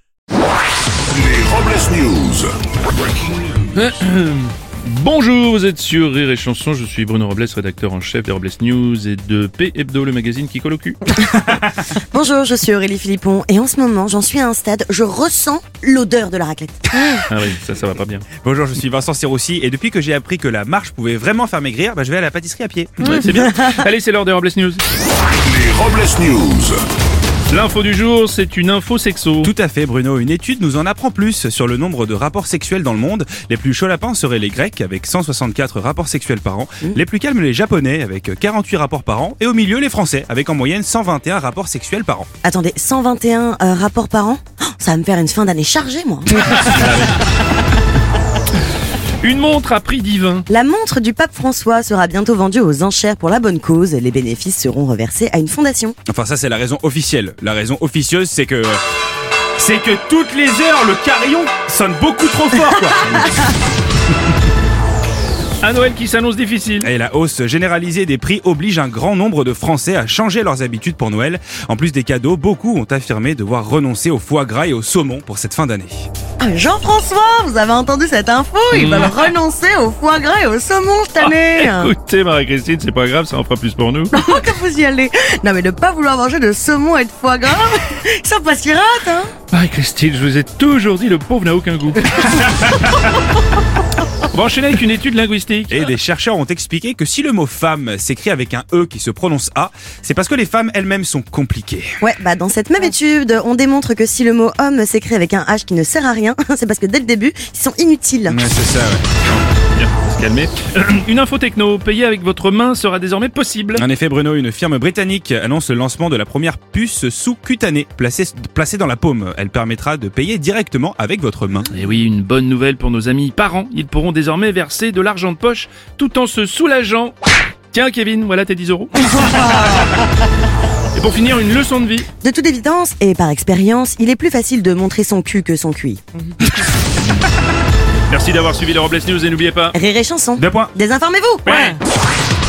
Les Robles News. Bonjour, vous êtes sur Rire et Chanson, je suis Bruno Robles, rédacteur en chef des Robles News et de P Hebdo, le magazine qui colle au cul. Bonjour, je suis Aurélie Philippon et en ce moment j'en suis à un stade, je ressens l'odeur de la raclette. Ah oui, ça, ça va pas bien. Bonjour, je suis Vincent Sirossi et depuis que j'ai appris que la marche pouvait vraiment faire maigrir, bah, je vais à la pâtisserie à pied. Ouais, c'est bien. Allez, c'est l'heure des Robles News. Les Robles News. L'info du jour, c'est une info sexo. Tout à fait Bruno, une étude nous en apprend plus sur le nombre de rapports sexuels dans le monde. Les plus chauds lapins seraient les Grecs avec 164 rapports sexuels par an, les plus calmes les Japonais avec 48 rapports par an et au milieu les Français avec en moyenne 121 rapports sexuels par an. Attendez, 121 euh, rapports par an Oh, Ça va me faire une fin d'année chargée moi. Une montre à prix divin. La montre du pape François sera bientôt vendue aux enchères pour la bonne cause. Les bénéfices seront reversés à une fondation. Enfin ça c'est la raison officielle. La raison officieuse c'est que... C'est que toutes les heures le carillon sonne beaucoup trop fort quoi Un Noël qui s'annonce difficile. Et la hausse généralisée des prix oblige un grand nombre de Français à changer leurs habitudes pour Noël. En plus des cadeaux, beaucoup ont affirmé devoir renoncer au foie gras et au saumon pour cette fin d'année. Ah, Jean-François, vous avez entendu cette info Ils veulent renoncer au foie gras et au saumon cette année Écoutez, Marie-Christine, c'est pas grave, ça en fera plus pour nous. Comment que vous y allez Non mais ne pas vouloir manger de saumon et de foie gras, ça pas si rate hein Marie-Christine, je vous ai toujours dit, le pauvre n'a aucun goût. On va enchaîner avec une étude linguistique. Et des chercheurs ont expliqué que si le mot femme s'écrit avec un E qui se prononce A, c'est parce que les femmes elles-mêmes sont compliquées. Ouais, bah dans cette même étude, on démontre que si le mot homme s'écrit avec un H qui ne sert à rien, c'est parce que dès le début, ils sont inutiles. Ouais, c'est ça, ouais. Bien, faut se calmer. Une info techno, payer avec votre main sera désormais possible. En effet, Bruno, une firme britannique annonce le lancement de la première puce sous-cutanée placée, placée dans la paume. Elle permettra de payer directement avec votre main. Et Eh oui, une bonne nouvelle pour nos amis parents. Ils pourront désormais verser de l'argent de poche tout en se soulageant. Tiens, Kevin, voilà tes 10 euros. Et pour finir, une leçon de vie. De toute évidence, et par expérience, il est plus facile de montrer son cul que son cuit. Merci d'avoir suivi les Robles News et n'oubliez pas. Rire et chanson. Deux points. Désinformez-vous